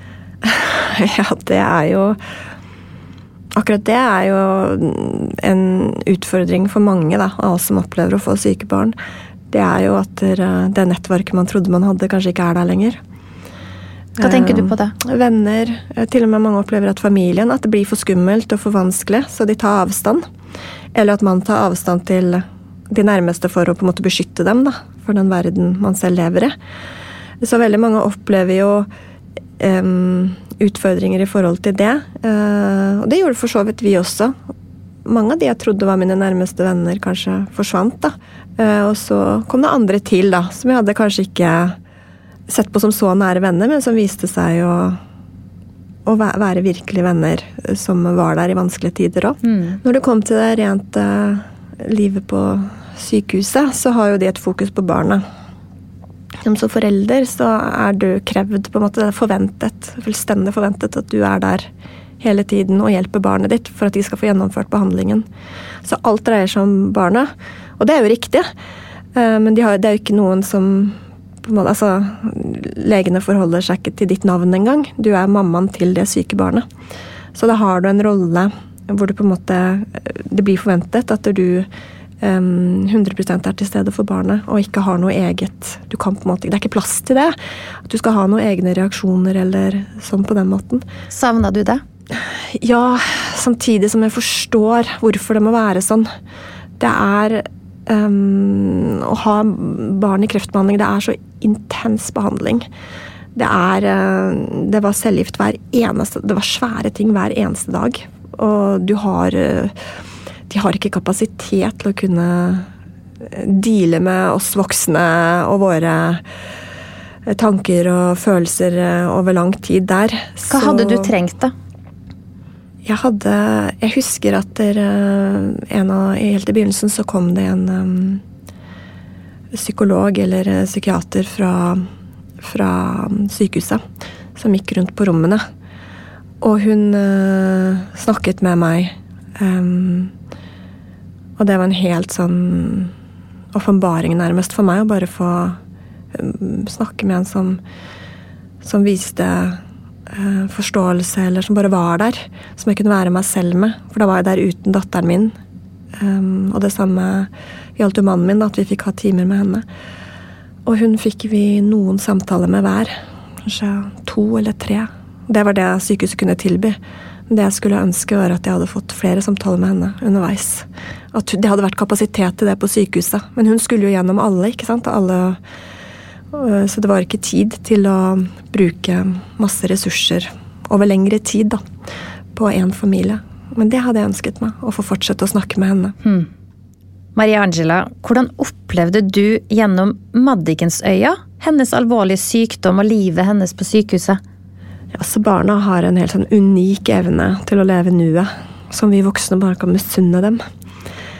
Ja, det er jo Akkurat det er jo en utfordring for mange da, av oss som opplever å få syke barn. Det er jo at det nettverket man trodde man hadde, kanskje ikke er der lenger. Hva tenker du på det? Eh, venner. Eh, til og med mange opplever at familien at det blir for skummelt og for vanskelig, så de tar avstand. Eller at man tar avstand til de nærmeste for å på en måte beskytte dem da, for den verden man selv lever i. Så veldig mange opplever jo um, utfordringer i forhold til det. Uh, og det gjorde for så vidt vi også. Mange av de jeg trodde var mine nærmeste venner, kanskje forsvant. da. Uh, og så kom det andre til, da, som jeg hadde kanskje ikke sett på som så nære venner, men som viste seg å, å være virkelige venner som var der i vanskelige tider òg. Mm. Når det kom til det rent uh, livet på sykehuset, så har jo de et fokus på barna. Som forelder så er du krevd, på en måte, det er forventet, fullstendig forventet at du er der hele tiden og hjelper barnet ditt for at de skal få gjennomført behandlingen. Så alt dreier seg om barna. Og det er jo riktig, eh, men de har, det er jo ikke noen som måte, altså, Legene forholder seg ikke til ditt navn engang. Du er mammaen til det syke barnet. Så da har du en rolle hvor det på en måte det blir forventet at du um, 100% er til stede for barnet og ikke har noe eget du kan på en måte, Det er ikke plass til det. At du skal ha noen egne reaksjoner eller sånn på den måten. Savna du det? Ja, samtidig som jeg forstår hvorfor det må være sånn. Det er um, Å ha barn i kreftbehandling, det er så intens behandling. Det er Det var cellegift hver eneste Det var svære ting hver eneste dag og du har eh, De har ikke kapasitet til å kunne eh, deale med oss voksne og våre eh, tanker og følelser over lang tid der. Hva hadde du trengt, da? Jeg hadde Jeg husker at der, en av, helt i begynnelsen så kom det en um, psykolog eller psykiater fra, fra sykehuset som gikk rundt på rommene. Og hun uh, snakket med meg. Um, og det var en helt sånn åpenbaring, nærmest, for meg å bare få um, snakke med en som, som viste uh, forståelse, eller som bare var der. Som jeg kunne være meg selv med. For da var jeg der uten datteren min Um, og det samme gjaldt jo mannen min, da, at vi fikk ha timer med henne. Og hun fikk vi noen samtaler med hver. Kanskje to eller tre. Det var det sykehuset kunne tilby. Det jeg skulle ønske, var at jeg hadde fått flere samtaler med henne underveis. At det hadde vært kapasitet til det på sykehuset. Men hun skulle jo gjennom alle, ikke sant. Alle, øh, så det var ikke tid til å bruke masse ressurser over lengre tid da, på én familie. Men det hadde jeg ønsket meg, å få fortsette å snakke med henne. Hmm. Maria Angela, hvordan opplevde du gjennom Maddikensøya hennes alvorlige sykdom og livet hennes på sykehuset? Ja, så Barna har en helt sånn unik evne til å leve nuet, som vi voksne bare kan misunne dem.